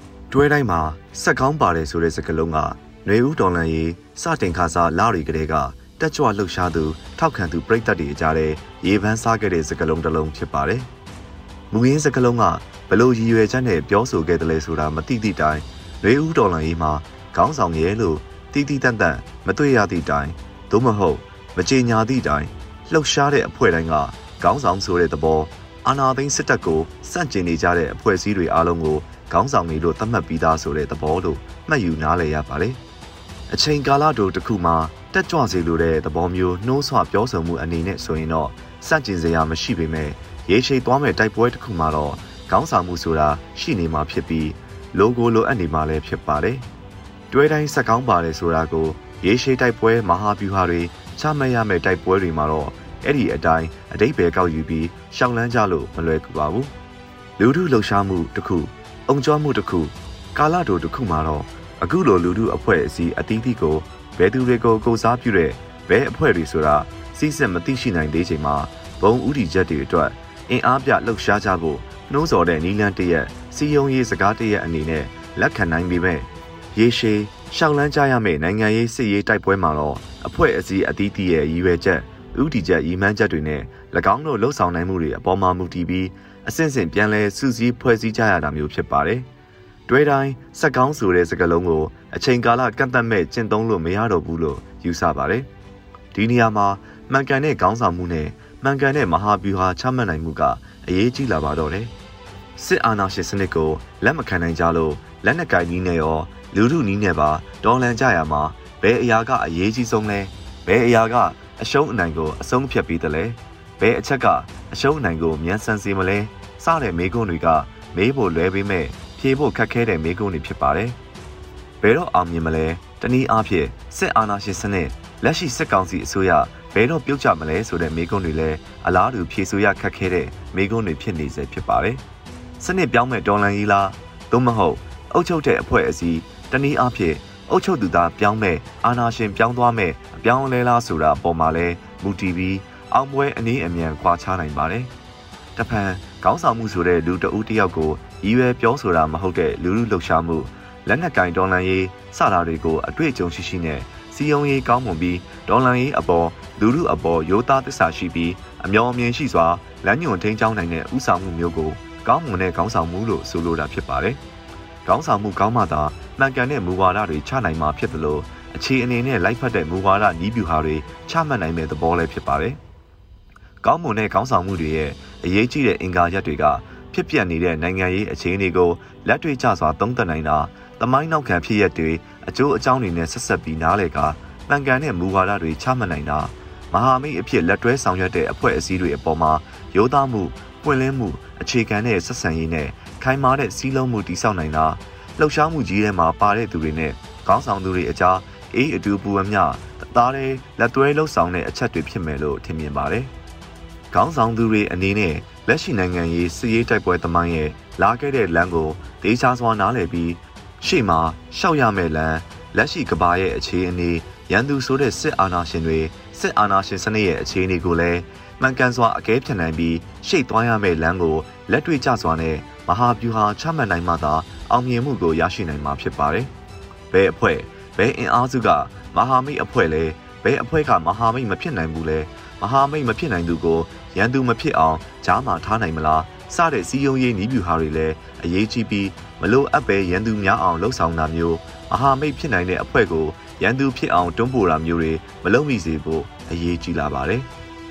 တွဲတိုင်းမှာစက်ကောင်းပါတယ်ဆိုတဲ့စကားလုံးကနေဦးဒေါ်လန်ရေးစတင်ခါစားလာတွေကလေးကတက်ကြွလှုပ်ရှားသူထောက်ခံသူပြည်သက်တွေအကြားထဲရေပန်းစားခဲ့တဲ့စကားလုံးတစ်လုံးဖြစ်ပါတယ်မူရင်းစကားလုံးကဘလို့ရည်ရွယ်ချက်နဲ့ပြောဆိုခဲ့တယ်လဲဆိုတာမသိသည့်တိုင်နေဦးဒေါ်လန်ရေးမှာ ခေါင်းဆောင်ရဲ့လို့တီးတီးတန့်တန့်မတွေ့ရသည့်တိုင်သို့မဟုတ်မကြေညာသည့်တိုင်လှုပ်ရှားတဲ့အဖွဲ့တိုင်းကခေါင်းဆောင်ဆိုတဲ့သဘောအာနာသိန်းစစ်တပ်ကိုစန့်ကျင်နေကြတဲ့အဖွဲ့အစည်းတွေအားလုံးကိုခေါင်းဆောင်တွေလို့သတ်မှတ်ပြီးသားဆိုတဲ့သဘောလို့မှတ်ယူနားလည်ရပါတယ်။အချိန်ကာလတိုတစ်ခုမှာတက်ကြွစေလိုတဲ့သဘောမျိုးနှိုးဆွပြောဆိုမှုအနေနဲ့ဆိုရင်တော့စန့်ကျင်စရာမရှိပေမဲ့ရေရှည်သွားမဲ့တိုက်ပွဲတစ်ခုမှာတော့ခေါင်းဆောင်မှုဆိုတာရှိနေမှာဖြစ်ပြီး logo လိုအပ်နေမှာလည်းဖြစ်ပါတယ်။ တွဲတိုင်းစက်ကောင်းပါတယ်ဆိုတာကိုရေရှည်တိုက်ပွဲမဟာဗျူဟာတွေချမှတ်ရမယ့်တိုက်ပွဲတွေမှာတော့အဲ့ဒီအတိုင်းအတိတ်ပဲကောက်ယူပြီးရှောင်လန်းကြလို့မလွယ်ကူပါဘူးလူထုလှုပ်ရှားမှုတစ်ခုအုံကြောမှုတစ်ခုကာလတိုတစ်ခုမှာတော့အခုလိုလူထုအဖွဲ့အစည်းအသီးသီးကိုဘယ်သူတွေကိုကိုစားပြုတဲ့ဘဲအဖွဲ့တွေဆိုတာစီးစက်မသိရှိနိုင်သေးချိန်မှာဘုံဥတီချက်တွေအတွက်အင်အားပြလှုပ်ရှားကြဖို့နှိုးဆော်တဲ့နီလန်းတရက်စီယုံရေးစကားတရက်အနေနဲ့လက်ခံနိုင်ပေမဲ့ ရေရှည်ရှောင်လန်းကြရမယ့်နိုင်ငံရေးစစ်ရေးတိုက်ပွဲမှာတော့အဖွဲ့အစည်းအသီးသီးရဲ့ရည်ရွယ်ချက်ဥတီချက်ရီမှန်းချက်တွေနဲ့၎င်းတို့လှုပ်ဆောင်နိုင်မှုတွေအပေါ်မှာမူတည်ပြီးအစဉ်စဉ်ပြန်လဲစူးစီးဖွဲ့စည်းကြရတာမျိုးဖြစ်ပါတယ်။တွဲတိုင်းစက်ကောင်းဆိုတဲ့စကားလုံးကိုအချိန်ကာလကန့်သတ်မဲ့ကျင့်သုံးလို့မရတော့ဘူးလို့ယူဆပါတယ်။ဒီနေရာမှာမှန်ကန်တဲ့ခေါင်းဆောင်မှုနဲ့မှန်ကန်တဲ့မဟာဗျူဟာချမှတ်နိုင်မှုကအရေးကြီးလာပါတော့တယ်။ စစ်အာဏာရှင်စနစ်ကိုလက်မခံနိုင်ကြလို့လက်နက်ကင်နည်းနဲ့ရောလူထုနည်းနဲ့ပါဒေါ်လန်ကြရမှာဘယ်အရာကအရေးကြီးဆုံးလဲဘယ်အရာကအရှုံးအနိုင်ကိုအဆုံးဖြတ်ပြီးတယ်လဲဘယ်အချက်ကအရှုံးအနိုင်ကိုမြန်ဆန်စေမလဲစတဲ့မေးခွန်းတွေကမေးဖို့လွဲပေးမဲ့ဖြေဖို့ခက်ခဲတဲ့မေးခွန်းတွေဖြစ်ပါတယ်ဘယ်တော့အောင်မြင်မလဲတနည်းအားဖြင့်စစ်အာဏာရှင်စနစ်လက်ရှိစစ်ကောင်စီအစိုးရဘယ်တော့ပြုတ်ကြမလဲဆိုတဲ့မေးခွန်းတွေလည်းအလားတူဖြေဆိုရခက်ခဲတဲ့မေးခွန်းတွေဖြစ်နေစေဖြစ်ပါတယ် စနစ်ပြောင်းမဲ့ဒေါ်လန်ကြီးလားသို့မဟုတ်အုပ်ချုပ်တဲ့အဖွဲ့အစည်းတနည်းအားဖြင့်အုပ်ချုပ်သူသားပြောင်းမဲ့အာဏာရှင်ပြောင်းသွားမဲ့အပြောင်းလဲလားဆိုတာအပေါ်မှာလဲမူတည်ပြီးအောင်ပွဲအနည်းအမြန်ခွာခြားနိုင်ပါတယ်။တဖန်ခေါင်းဆောင်မှုဆိုတဲ့လူတဦးတယောက်ကိုရည်ရွယ်ပြောဆိုတာမဟုတ်တဲ့လူလူလှုပ်ရှားမှုလက်နက်ကင်ဒေါ်လန်ရေးစတာတွေကိုအတွေ့အကြုံရှိရှိနဲ့စီယုံရေးကောင်းမွန်ပြီးဒေါ်လန်ရေးအပေါ်လူလူအပေါ်ရိုးသားသစ္စာရှိပြီးအမျော်အမြင်ရှိစွာလမ်းညွှန်ထိန်းချောင်းနိုင်တဲ့ဥဆောင်မှုမျိုးကို ကောင်းမွန်တဲ့ခေါင်းဆောင်မှုလို့ဆိုလိုတာဖြစ်ပါတယ်။ခေါင်းဆောင်မှုကောင်းမှသာမှန်ကန်တဲ့မူဝါဒတွေချနိုင်မှာဖြစ်တယ်လို့အခြေအနေနဲ့လိုက်ဖက်တဲ့မူဝါဒနီးဗျူဟာတွေချမှတ်နိုင်မဲ့သဘောလည်းဖြစ်ပါတယ်။ကောင်းမွန်တဲ့ခေါင်းဆောင်မှုတွေရဲ့အရေးကြီးတဲ့အင်္ဂါရပ်တွေကဖြစ်ပျက်နေတဲ့နိုင်ငံရေးအခြေအနေကိုလက်တွေ့ကျစွာသုံးသပ်နိုင်တာတမိုင်းနောက်ခံဖြစ်ရပ်တွေအကျိုးအကြောင်းတွေနဲ့ဆက်ဆက်ပြီးနားလည်ကာမှန်ကန်တဲ့မူဝါဒတွေချမှတ်နိုင်တာမဟာမိတ်အဖြစ်လက်တွဲဆောင်ရွက်တဲ့အဖွဲ့အစည်းတွေအပေါ်မှာရိုးသားမှု ပွင့်လင်းမှုအခြေခံတဲ့ဆက်ဆံရေးနဲ့ခိုင်မာတဲ့စီးလုံးမှုတည်ဆောက်နိုင်တာလှုပ်ရှားမှုကြီးထဲမှာပါတဲ့သူတွေနဲ့ခေါင်းဆောင်သူတွေအကြားအေးအတူပူအမျှသားတဲ့လက်သွဲလှုပ်ဆောင်တဲ့အချက်တွေဖြစ်မယ်လို့ထင်မြင်ပါတယ်။ခေါင်းဆောင်သူတွေအနေနဲ့လက်ရှိနိုင်ငံရေးစစ်ရေးတိုက်ပွဲသမိုင်းရဲ့လာခဲ့တဲ့လမ်းကိုဒေချာစွာနားလည်ပြီးရှေ့မှာရှောက်ရမယ့်လမ်းလက်ရှိကဘာရဲ့အခြေအနေ ရန်သူဆိုတဲ့စစ်အာဏာရှင်တွေစစ်အာဏာရှင်စနစ်ရဲ့အခြေအနေကိုလည်းမှန်ကန်စွာအကဲဖြတ်နိုင်ပြီးရှေ့သွားရမယ့်လမ်းကိုလက်တွေ့ကျစွာနဲ့မဟာဗျူဟာချမှတ်နိုင်မှသာအောင်မြင်မှုကိုရရှိနိုင်မှာဖြစ်ပါတယ်။ဘယ်အဖွဲ့ဘယ်အင်အားစုကမဟာမိတ်အဖွဲ့လဲဘယ်အဖွဲ့ကမဟာမိတ်မဖြစ်နိုင်ဘူးလဲမဟာမိတ်မဖြစ်နိုင်သူကိုရန်သူမဖြစ်အောင်ကြားမှာထားနိုင်မလားစတဲ့စီယုံရေးနီးဗျူဟာတွေလည်းအရေးကြီးပြီးမလို့အပ်ပဲရန်သူများအောင်လှုပ်ဆောင်တာမျိုးမဟာမိတ်ဖြစ်နိုင်တဲ့အဖွဲ့ကို ရန်သူဖြစ်အောင်တွန်းပို့တာမျိုးတွေမလုပ်မိစေဖို့အရေးကြီးလာပါတယ်